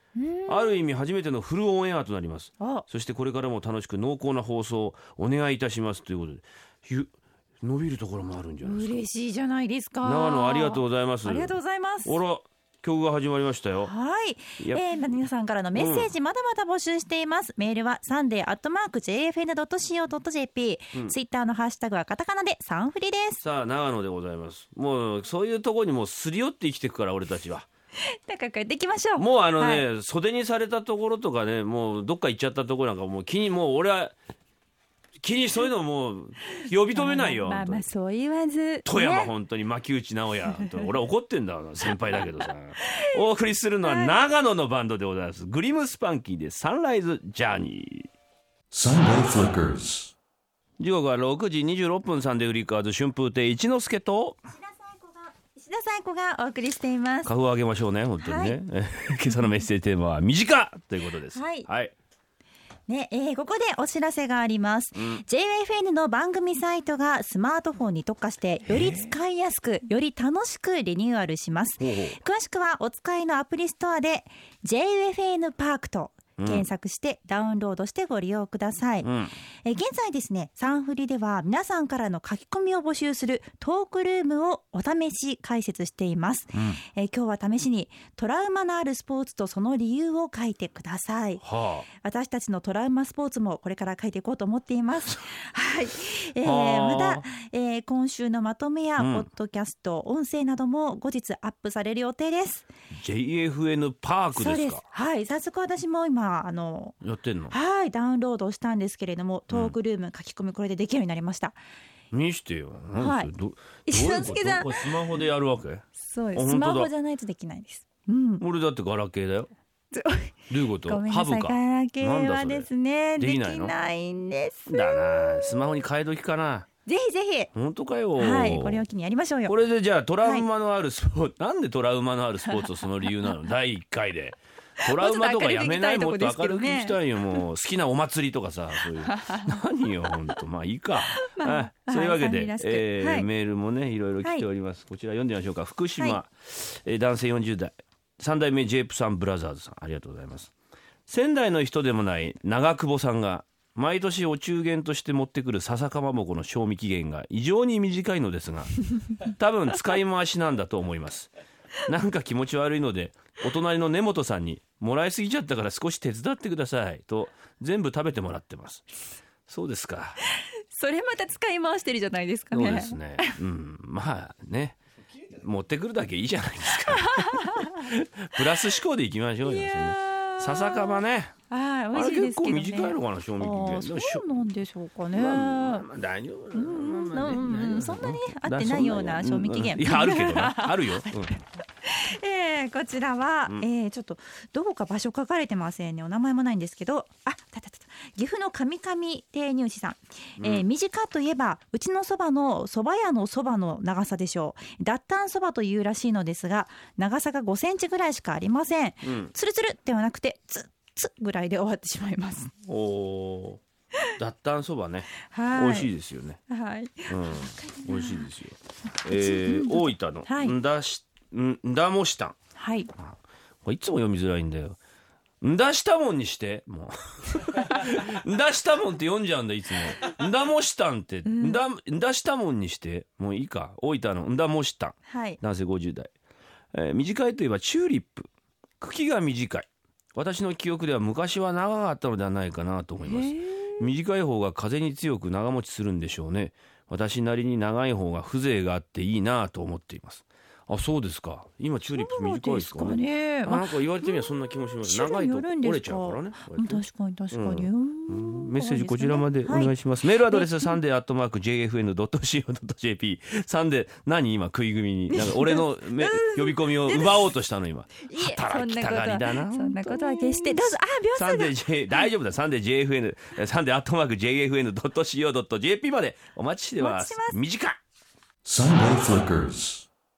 ある意味初めてのフルオンエアとなりますあそしてこれからも楽しく濃厚な放送をお願いいたしますということでゆ伸びるところもあるんじゃないですか嬉しいじゃないですか長野ありがとうごうざいますありがとうございますおら曲が始まりましたよはい、いやえー、皆さんからのメッセージまだまだ募集しています、メールはサンデーアットマーク JFN.CO.JP、ツイッターのハッシュタグはカタカナでサンフリ ですさあ長野でございますもうそういうところにもうすり寄って生きていくから俺たちは高くやっていきましょうもうあのね、は袖にされたところとかねもうどっか行っちゃったところなんかもう気にもう俺は気にそういうのもう呼び止めないよ、まあまあまあ本そう言わず当に富山ね本当に牧内直哉本当に俺は怒ってんだ よ先輩だけどさお送りするのは長野のバンドでございますグリムスパンキーでサンライズジャーニー Sunday Flickers. 時刻は6時26分サンデーフリーカーズ春風亭一之輔と石田彩子がお送りしています花粉をあげましょうね本当にね、 今朝のメッセージテーマは短ということですはいはい、ね、えーここでお知らせがあります、JFN の番組サイトがスマートフォンに特化してより使いやすくより楽しくリニューアルしますほうほう詳しくはお使いのアプリストアで JFN パークと検索してダウンロードしてご利用ください、うん、えー現在ですねサンフリでは皆さんからの書き込みを募集するトークルームをお試し解説しています、えー今日は試しにトラウマのあるスポーツとその理由を書いてくださいはあ私たちのトラウマスポーツもこれから書いていこうと思って います。はい、えーはあまた、えー今週のまとめやポうんッドキャスト、音声なども後日アップされる予定です。 JFN パークそうでですすか。はい、早速私も今あのやってんのはいダウンロードしたんですけれども、トークルーム書き込みこれでできるようになりました。見してよはい何それど一どういう之こ輔さんとこれスマホでやるわけそうあです。ス本当だマホじゃないとできないです。うん。俺だってガラケーだよ ずどういうことごめんハなブさい。かガラケーなはんだそれですねできできないのないんです。ぜだなスマホに変え時かなひぜひ。本当かよはい、これを機にやりましょうよ。これでじゃあトラウマのあるスポーツ、なんでトラウマのあるスポーツをその理由 なの第1回でトラウマとかやめないももっうとちょっ明と明るるくくいしきたいよもう好きなお祭りとかさ そういう何よ本当まあいいか、まあはいそういうわけはでい、三人らしくえーはいメールもねいろいろ来ております、こちら読んでみましょうか福島、はえー男性40代3代目 j ェープさんブラザーズさんありがとうございます仙台の人でもない長久保さんが毎年お中元として持ってくる笹かまぼこの賞味期限が異常に短いのですが多分使い回しなんだと思いますなんか気持ち悪いのでお隣の根本さんに「もらいすぎちゃったから少し手伝ってください」と全部食べてもらってますそうですかそれまた使い回してるじゃないですかそうね。ですね。うん、まあね。 持ってくるだけいいじゃないですか。プラス思考でいきましょうよ。いやー笹かまねはい、美あ味れしいで結すけ構どね。短いのかな賞味ああ、期限そでもしょうなんでしょうかね。まあまあまあ大丈夫うんうんまあまあねうんうん大丈夫そんなに合ってないような賞味期限うんいやあるけどなあるよ、うんえーこちらは、うんえーちょっとどこか場所書かれてませんねお名前もないんですけどあたたたた岐阜の神々定乳師さん、えー身近といえばうちのそばのそば屋のそばの長さでしょう脱炭そばというらしいのですが長さが5センチぐらいしかありません うん、つるつるではなくてつっつぐらいで終わってしまいますおおー脱炭そばね、はい美味しいですよね、はいうん、美味しいですよ、えー、うん大分の、はいんだしんんだもしたんはいこれいつも読みづらいんだよんだしたもんにしてもう んだしたもんって読んじゃうんだいつもんだもしたんってんだんだしたもんにしてもういいか大分のんだもしたんはい男性50代、えー短いといえばチューリップ茎が短い私の記憶では昔は長かったのではないかなと思います短い方が風に強く長持ちするんでしょうね私なりに長い方が風情があっていいなと思っていますあそうですか今チューリップ短いですかねねあなんか言われてみればそんな気もします種長類いにとよるんで折すれかちゃうからねこううやっんて確かに確かに、ううんメッセージこちらまでおはい願いします。メールアドレスはサンデーアットマーク JFN.CO.JP。サンデー、何今食い組 に。なんか俺のめ呼び込みを奪おうとしたの今。いえ働きたがりだな。そんなことは決してどうぞあサンデー J、大丈夫だ。サンデー JFN、えサンデーアットマーク JFN.CO.JP までお待ちしてまおす。待ちして短い Sunday Flickers.